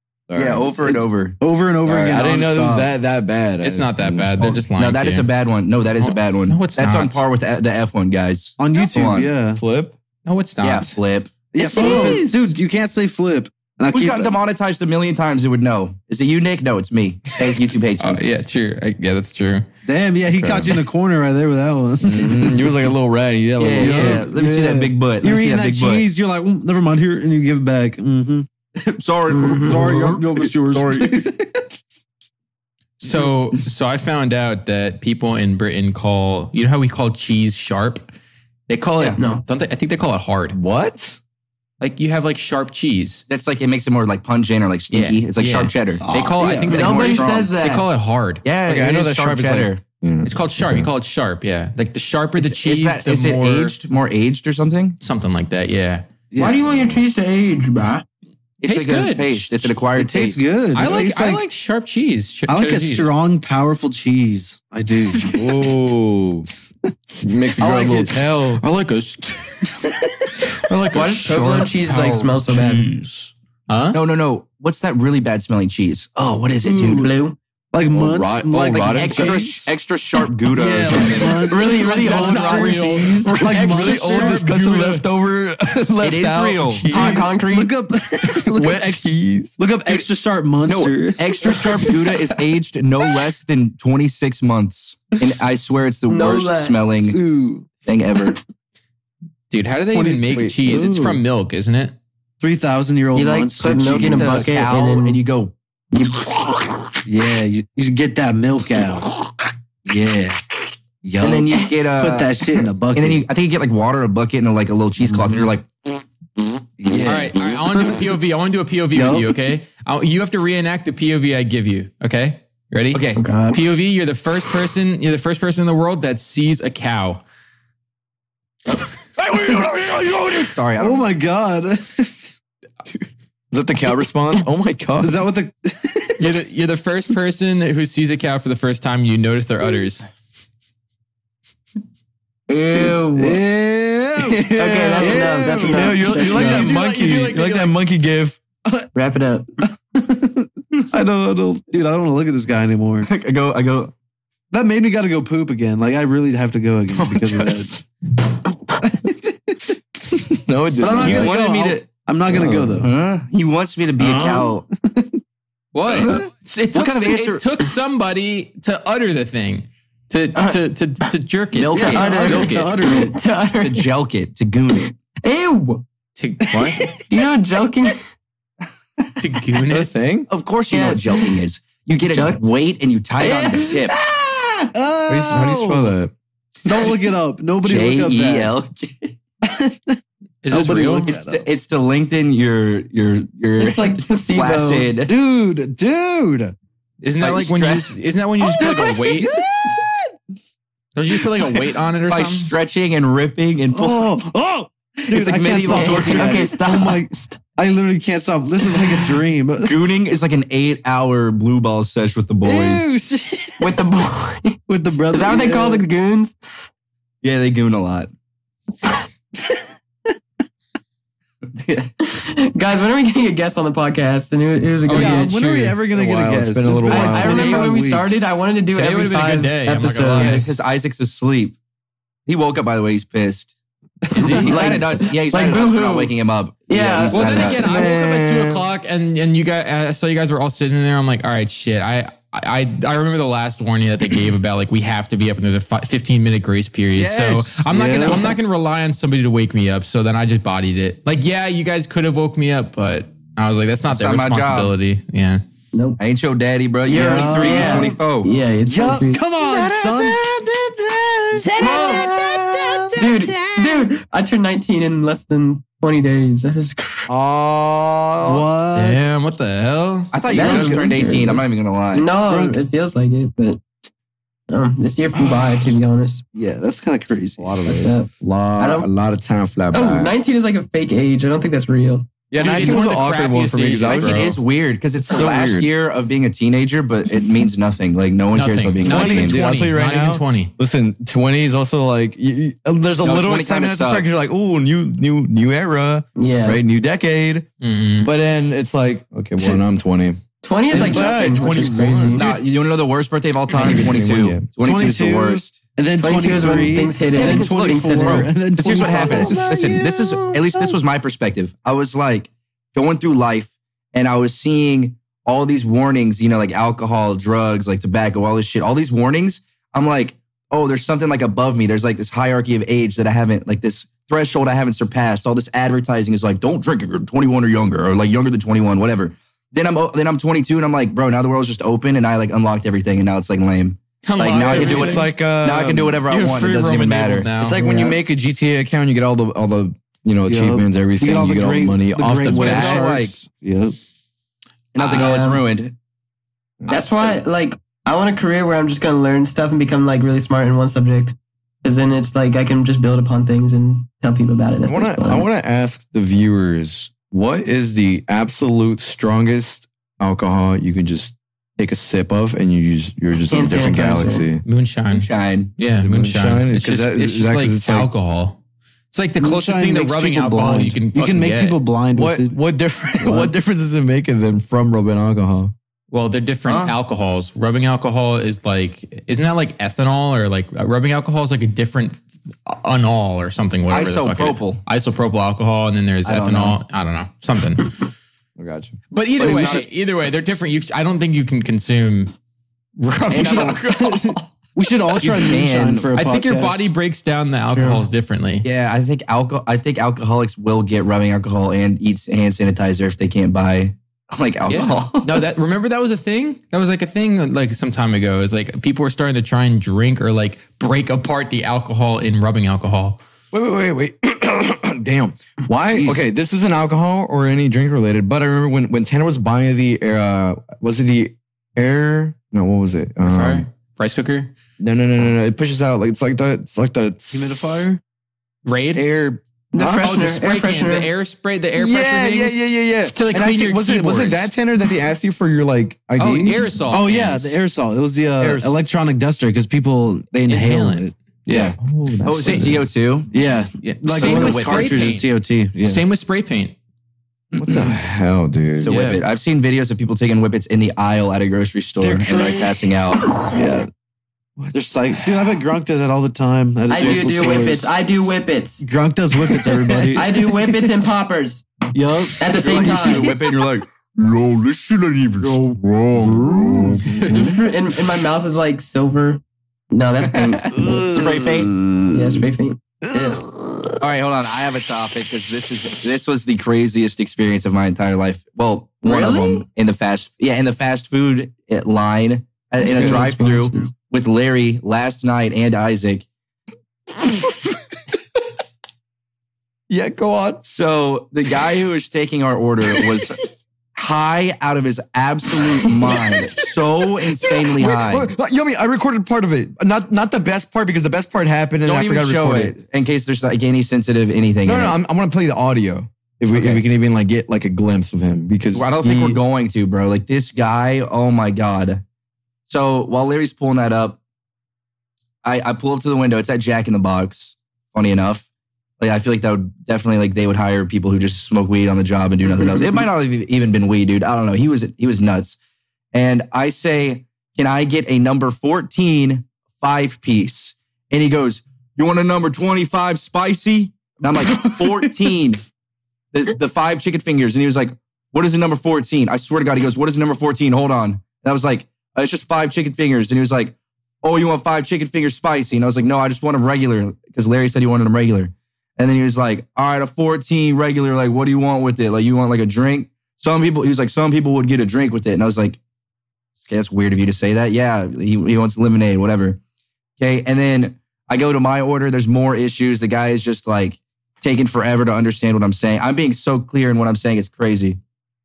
Sorry. Yeah, over and It's- over. Over and over Sorry, again. I didn't know it nonstop. was that that bad. It's not that bad. They're just lying. No, that to is you. a bad one. No, that is a bad one. No, it's That's on not. par with E, the the F one, guys. on YouTube, on. yeah. flip. No, it's not. Yeah, flip. Yeah, It flip it. is. dude, you can't say flip. And I Who's keep- gotten demonetized a million times? It would know. Is it you, Nick? No, it's me. Thanks, YouTube hates me. Oh, yeah, true. I- yeah, that's true. Damn, yeah, he caught you in the corner right there with that one. You were like a little rat. You had Yeah, like a yeah, little yeah. stick. Let me see that big butt. Let You're me see eating that that, big cheese. You're like, "Mm, never mind here, and you give back. Mm-hmm. butt. Sorry. Mm. Mm-hmm. Sorry, yo, yo, it's yours. So, so I found out that people in Britain call you know how we call cheese sharp. They call it no. don't they? I think they call it hard. What? Like you have like sharp cheese. That's like it makes it more like pungent or like stinky. Yeah, It's like yeah. sharp cheddar. They call it, I think It's they, like more Nobody strong. says that. they call it hard. Yeah, Okay, I it know is that sharp is like- It's called sharp. You call it sharp. Yeah, like the sharper the cheese, is that, the is more it aged? More aged or something? something like that. Yeah, Yeah. Why do you want your cheese to age, bro? It's Tastes like a good. taste. It's an acquired It tastes taste. good. I It like, tastes I like sharp cheese. Ch- I like cheddar a cheese. strong, powerful cheese. I do. Whoa. Makes a girl like a little it. tell. I like a. st- I like Why a does provolone sharp cheese, like, power smell so bad? cheese. Huh? No, no, no. What's that really bad smelling cheese? Oh, what is it, dude? Blue. like months, like, rot- old like rotted extra, cheese? extra sharp Gouda. or Yeah, something. like months- Really, really That's old not rotted real. cheese. Like Really months- old, disgusting leftover left is out real. cheese. On concrete. Look up, look up, Wet ex- cheese. look up extra sharp No, monster. extra sharp Gouda is aged no less than 26 months. And I swear it's the No worst less. smelling Ooh, thing ever. Dude, how do they What do even you- make wait, cheese? It's from milk, isn't it? three thousand year old You, like, monster. put milk cheese. in a The bucket cow, and then- and you go, You- Yeah, you, you should get that milk out. Yeah, yo. and then you get uh, put that shit in a bucket. And then you, I think you get like water, in a bucket, and like a little cheesecloth, and you're like, yeah. All right, all right. I want to do a POV. I want to do a POV Yup. with you, okay? I, you have to reenact the POV I give you, okay? You Ready? Oh, okay, God. POV, you're the first person, you're the first person in the world that sees a cow. sorry, I Oh don't, my god, is Is that the cow response? Oh my god. that what the? You're the, you're the first person who sees a cow for the first time. You notice their udders. Ew. Ew. Okay, that's enough. That's enough. No, you're, That's you're like enough. You that do like- monkey. you do You're like- like, that monkey gif. Wrap it up. I don't, I don't, dude. I don't want to look at this guy anymore. I go, I go. That made me got to go poop again. Like I really have to go Oh again because of that. No, it But I'm not doesn't. You gonna wanted go. me I'll- to. Oh. I'm not gonna go though. Huh? He wants me to be a cow. What? It took, What kind of some- answer- it took somebody to utter the thing, to to to, to, jerk it, Milk to Uh, it. utter, Milk it. To utter it. To to utter- jelk it, to goon it. Ew. to what? Do you know joking? to goon Is that a it. thing? Of course, you know what Yes. jelking is. You get a Jelk? weight and you tie it on the tip. How do you, how do you spell that? Ah, oh. Don't look it up. Nobody E J look up E that. L. Is this Nobody real? look It's that up. to, it's to lengthen your your your It's like placebo. flaccid. Dude, dude. Isn't that Like like, when you? stress- Oh Just, isn't that when you just put like a weight? Don't you put like a weight on it or by something? stretching and ripping and pulling. Oh, oh. Dude, It's like I can't medieval stop torture. looking at Okay, it. stop. Oh my, I literally can't stop. This is like a dream. Gooning is like an eight-hour blue ball sesh with the boys. Ew, shit. With the boy. With the brother. Is that what they call the goons? Yeah, they goon a lot. Guys, when are we getting a guest on the podcast? And who, who's it Oh, going yeah, to be? when are we ever gonna A get a while. It's guest? been a little been while. I, I 25 remember when we weeks. started, I wanted to do Today every would've been a five good day, I'm not episodes. gonna lie. Yeah, because Isaac's asleep. He woke up, by the way. He's pissed. Is he? He's mad at us. Yeah, he's like mad at us for not boo-hoo. waking him up. Yeah. he's Well, mad then at again, us. I woke up at Man. two o'clock, and and you guys, I saw you guys were all sitting there. I'm like, all right, shit. I I I remember the last warning that they gave about like we have to be up, and there's a fi- 15 minute grace period. Yes. So I'm not Yeah. gonna I'm not gonna rely on somebody to wake me up. So then I just bodied it. Like, yeah, you guys could have woke me up, but I was like, that's not That's their not my job. responsibility. Yeah. Nope. I ain't your daddy, bro. You're Yeah. 23, Yeah. you're 24. Yeah, it's Yup, come on, son. dude, dude, I turned 19 in less than 20 days. That is crazy. Oh, What? Damn. What the hell? I thought you That is just turned weird. 18. I'm not even going to lie. No, it feels like it, but um, this year flew by, to be honest. Yeah, that's kind of crazy. a lot of Like it. that. Lot, I don't- a lot of time fly by. Oh, 19 is like a fake age. I don't think that's real. yeah, Dude, it's 19 was one of an the awkward one crappiest for me because I ages, was Like, "Oh." it bro. is weird because it's the So last weird. year of being a teenager, but it means nothing. Like no one cares Nothing. about being Not a even teenager. Dude, I'll tell twenty. you right Not even now. twenty. Listen, 20 is also like you, you- there's a No, little 20 excitement kinda at the start 'cause you're sucks. like, oh, new, new, new era, Yeah. right? New decade. Mm-mm. But then it's like, okay, well, now I'm 20. 20 is like Dude, nothing, which is crazy. 21. Nah, you want to know the worst birthday of all time? Yeah. 22. 22 is the 22. worst. And then 22 23, is when things hit it. and then Because look, 24, bro, and then 25. Because here's what happened. This is- listen, this is at least this was my perspective. I was like going through life and I was seeing all these warnings, you know, like alcohol, drugs, like tobacco, all this shit, all these warnings. I'm like, oh, there's something like above me. There's like this hierarchy of age that I haven't, like this threshold I haven't surpassed. All this advertising is like, don't drink if you're 21 or younger, or like younger than 21, whatever. Then I'm then I'm 22 and I'm like, bro, now the world's just open and I like unlocked everything and now it's like lame. Like, now I can do It's whatever- like uh, now I can do whatever I You're want. It free doesn't even roaming matter. now. It's like when you Yeah. make a GTA account, you get all the all the you know Yup. achievements, everything, you get all the, great- money off the great whale bat. sharks. Yep. And I was like, oh, it's Um, ruined. That's why, like, I want a career where I'm just gonna learn stuff and become like really smart in one subject, because then it's like I can just build upon things and tell people about it. That's I want what's to fun. I want to ask the viewers what is the absolute strongest alcohol you can just take a sip of and you use you're just in a Hand different sanitizer. galaxy. Moonshine. Shine. Yeah, Is it moonshine. moonshine? It's 'Cause just, that- it's is just that 'cause like it's like- alcohol. It's like the closest Moonshine thing to makes rubbing people alcohol blind. you can. You fucking can make get. people blind What with it. what difference What? what difference is it making them from rubbing alcohol? Well, they're different Huh? alcohols. Rubbing alcohol is like, isn't that like ethanol or like uh, rubbing alcohol is like a different unol or something? Whatever. the fuck it is. Isopropyl. Isopropyl alcohol, and then there's I don't ethanol. I don't know something. I got you. but either But it's way, not as- either way, they're different. You, I don't think you can consume rubbing Anal- alcohol. We should all try can. moonshine for a I think your podcast. body breaks down the alcohols differently. Yeah, I think alcohol. I think alcoholics will get rubbing alcohol and eat hand sanitizer if they can't buy like alcohol. No, that remember that was a thing. That was like a thing like some time ago. Is like people were starting to try and drink or like break apart the alcohol in rubbing alcohol. Wait, wait, wait, wait. Damn. Why? Okay, this isn't alcohol or any drink related, but I remember when when Tanner was buying the uh was it the air? No, what was it? Um, Fry, rice cooker, No, no, no, uh, no, no. It pushes out like it's like the it's like the humidifier. Raid, air. the Huh? oh, freshener, the air spray can, freshener. the air spray, the air yeah, pressure yeah, things. yeah, yeah, yeah. to, like, And I clean think- your was it was it keyboards. that Tanner that they asked you for your like ID? Oh, aerosol. Oh yeah, the cans. aerosol. It was the uh, Aerosol. electronic duster because people they inhale Inhale it. it. Yeah, Oh, that's Oh, is it what CO two? yeah. Yeah. Like Same one with of the spray paint. cartridges in COT. Yeah. Same with spray paint. What the hell, dude? It's a Yeah. whippet. I've seen videos of people taking whippets in the aisle at a grocery store They're and like passing out. Yeah. They're psych. Dude, I bet Grunk does that all the time. at his I do local do stores. whippets. I do whippets. Grunk does whippets, everybody. I do whippets and poppers Yup. at the same You see the time. whippet and you're like, no, this shit ain't even strong. and, and my mouth is like silver. No, that's paint. Spray paint. yeah, spray paint. Yeah. All right, hold on. I have a topic because this is this was the craziest experience of my entire life. Well, one of Really? them in the fast yeah in the fast food eh, line eh, in a Yeah, drive through. with Larry last night and Isaac. Yeah, go on. So the guy who was taking our order was high out of his absolute mind, so insanely high. Wait, wait, Yummy, I recorded part of it. Not not the best part because the best part happened and Don't I even forgot to show record it in case there's like any sensitive anything. No, in no, it. I'm, I'm gonna play the audio if we Okay. if we can even like get like a glimpse of him because I don't think he- we're going to, bro. Like this guy, oh my god. So while Larry's pulling that up, I I pull up to the window. It's at Jack in the Box. Funny enough, Like I feel like that would definitely like they would hire people who just smoke weed on the job and do nothing else. It might not have even been weed, dude. I don't know. He was he was nuts. And I say, can I get a number 14 five piece? And he goes, You want a number 25 spicy? And I'm like, 14. the, the five chicken fingers. And he was like, What is the number 14? I swear to God, he goes, What is the number 14? Hold on. And I was like, "Uh, It's just five chicken fingers. And he was like, Oh, you want five chicken fingers spicy? And I was like, No, I just want them regular because Larry said he wanted them regular. And then he was like, All right, a 14 regular. Like, what do you want with it? Like, you want like a drink? Some people, he was like, Some people would get a drink with it. And I was like, Okay, that's weird of you to say that. Yeah, he, he wants lemonade, whatever. Okay. And then I go to my order. There's more issues. The guy is just like taking forever to understand what I'm saying. I'm being so clear in what I'm saying. It's crazy.